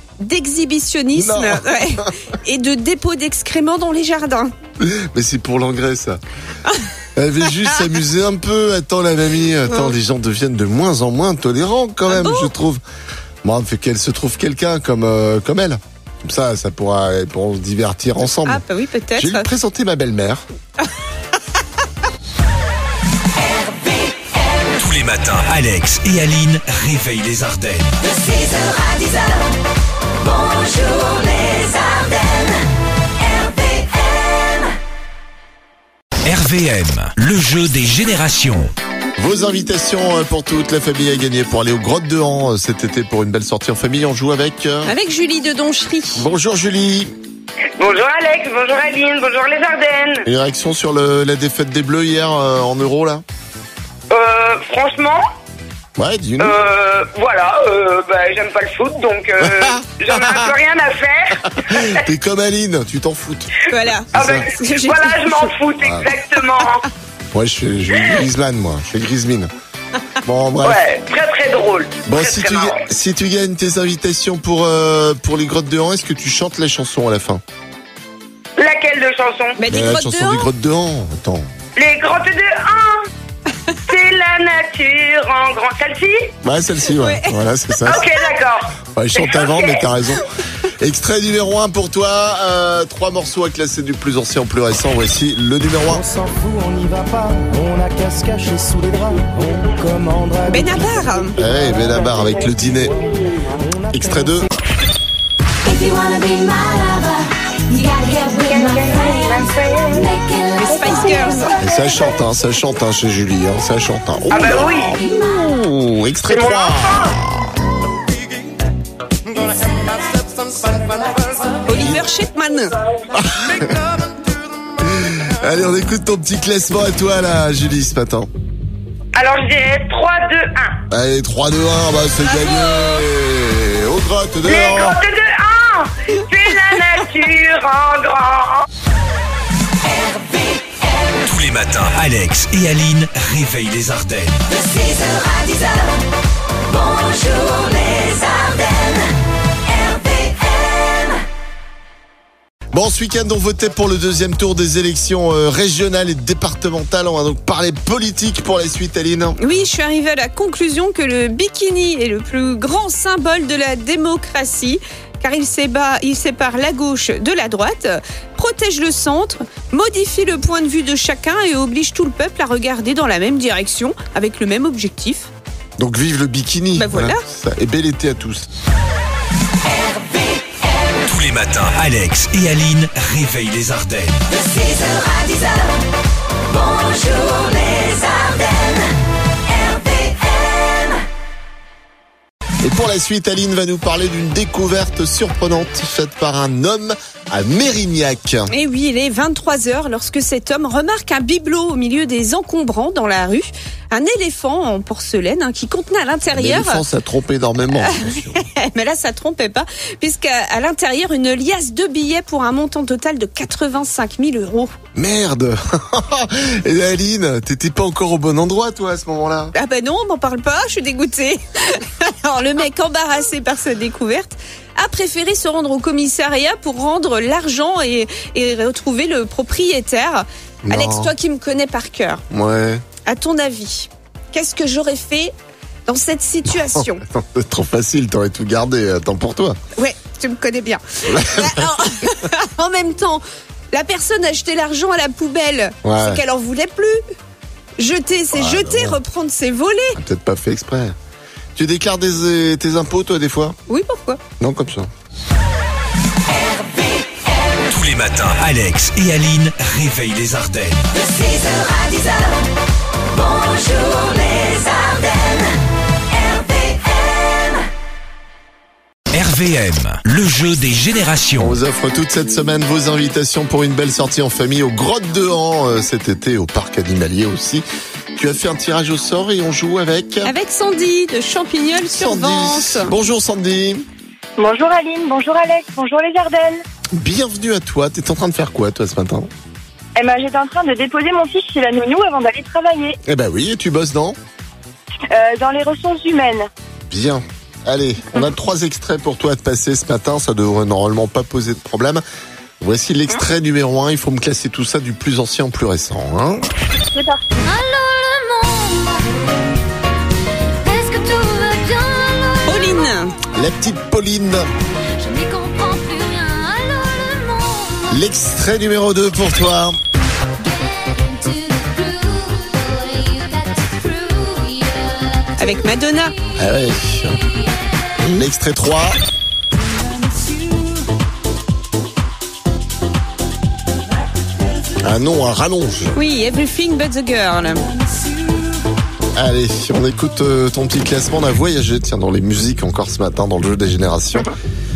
d'exhibitionnisme Non. ouais, et de dépôt d'excréments dans les jardins. Mais c'est pour l'engrais ça. Elle veut juste s'amuser un peu. Attends la mamie, attends, les gens deviennent de moins en moins tolérants quand Ah même, je trouve. Moi, il faut qu'elle se trouve quelqu'un comme euh, comme elle. Comme ça, ça pourra ils pourront se divertir ensemble. Ah bah oui, Je vais lui peut-être. présenter ma belle-mère. Tous les matins, Alex et Aline réveillent les Ardennes. RVM, le jeu des générations. Vos invitations euh, pour toute la famille à gagner pour aller aux grottes de Han euh, cet été pour une belle sortie en famille. On joue avec. euh, Avec Julie de Donchery. Bonjour Julie. Bonjour Alex, bonjour Aline, bonjour les Ardennes. Une réaction sur le- la défaite des Bleus hier euh, en Euro là Euh, franchement, Ouais, dis-nous. euh, voilà, euh, bah, j'aime pas le foot, donc euh, j'en ai un peu rien à faire. T'es comme Aline, tu t'en foutes. Voilà. Ah, ça. Ah. ben, voilà, je m'en fous, exactement. Moi, je suis, je suis Griezmann, moi. Je suis Griezmine. Bon, bref. Ouais, très très drôle. Bon, très, si très tu, marrant. ga- si tu gagnes tes invitations pour, euh, pour les grottes de Han, est-ce que tu chantes la chanson à la fin Laquelle de chanson Mais des Mais La grottes de chanson des Han. grottes de Han. Attends. Les grottes de 1 C'est la nature en grand. Celle-ci Ouais, celle-ci, ouais. Voilà, c'est ça. Ah, Ok, d'accord. Ouais, je chante avant, Ok. mais t'as raison. Extrait numéro 1 pour toi. Euh, trois morceaux à classer du plus ancien au plus récent. Voici le numéro 1. On s'en fout, on n'y va pas, on a qu'à se cacher sous les draps, on commandera. des Benabar. Eh, Benabar avec le dîner. Extrait 2. If you wanna be my lover, you gotta get with my friends. Make it Les last Spice Girls. Et ça chante, hein, ça chante hein, chez Julie. Hein, ça chante. Hein. Oh Ah, bah là oui. Ouh, extrait 3. Oliver Shipman. Allez, on écoute ton petit classement à toi, là, Julie, ce matin. Alors je dirais 3, 2, 1. Allez, 3, 2, 1, bah, c'est gagné. Aux grottes de Les l'or. grottes de 1 C'est la nature en grand. Tous les matins, Alex et Aline réveillent les Ardennes. Bon, ce week-end, on votait pour le deuxième tour des élections euh, régionales et départementales. On va donc parler politique pour la suite, Aline. Oui, je suis arrivée à la conclusion que le bikini est le plus grand symbole de la démocratie, car il séba- il sépare la gauche de la droite, protège le centre, modifie le point de vue de chacun et oblige tout le peuple à regarder dans la même direction, avec le même objectif. Donc, vive le bikini. Bah, voilà. c'est ça. Et bel été à tous. Tous les matins, Alex et Aline réveillent les Ardennes. Et pour la suite, Aline va nous parler d'une découverte surprenante faite par un homme à Mérignac. Et oui, il est 23h lorsque cet homme remarque un bibelot au milieu des encombrants dans la rue, un éléphant en porcelaine hein, qui contenait à l'intérieur... L'éléphant, ça trompe énormément. Mais là, ça trompait pas, puisqu'à à l'intérieur, une liasse de billets pour un montant total de 85 000 euros. Merde Et Aline, t'étais pas encore au bon endroit toi à ce moment-là Ah ben non, on m'en parle pas, je suis dégoûtée. Alors le mec, embarrassé par sa découverte, a préféré se rendre au commissariat pour rendre l'argent et, et retrouver le propriétaire. Non. Alex, toi qui me connais par cœur, Ouais. à ton avis, qu'est-ce que j'aurais fait dans cette situation Attends, c'est trop facile, t'aurais tout gardé, attends pour toi. Ouais, tu me connais bien. Alors, en même temps, la personne a jeté l'argent à la poubelle. Ouais. C'est qu'elle en voulait plus. Jeter, c'est Ouais, jeter, bah ouais. reprendre, c'est voler. T'as peut-être pas fait exprès. Tu déclares des- euh, tes impôts toi des fois Oui, pourquoi Non comme ça. Tous les matins, Alex et Aline réveillent les Ardennes. Bonjour les Ardennes. EVM, le jeu des On générations. vous offre toute cette semaine vos invitations pour une belle sortie en famille aux Grottes de Han euh, cet été, au parc animalier aussi. Tu as fait un tirage au sort et on joue avec, Avec Sandy de Champignol sur Vence. Bonjour Sandy. Bonjour Aline, bonjour Alex, bonjour les Ardennes. Bienvenue à toi. T'es en train de faire quoi toi ce matin Eh ben, j'étais en train de déposer mon fils chez la nounou avant d'aller travailler Eh ben oui, et tu bosses dans euh, dans les ressources humaines. Bien. Allez, on a trois extraits pour toi à te passer ce matin. Ça devrait normalement pas poser de problème. Voici l'extrait numéro un. Il faut me classer tout ça du plus ancien au plus récent. hein. C'est parti. Allô le monde, est-ce que tout va bien Pauline, La petite Pauline. Je n'y comprends plus rien. Allô le monde, L'extrait numéro 2 pour toi. get into the groove. You got to prove you're like avec Madonna. Ah ouais. L'extrait 3. Ah non, un rallonge. Oui, Everything But the Bah, Girl. Allez, on écoute euh, ton petit classement. On a voyagé, tiens, dans les musiques encore ce matin, dans le jeu des générations.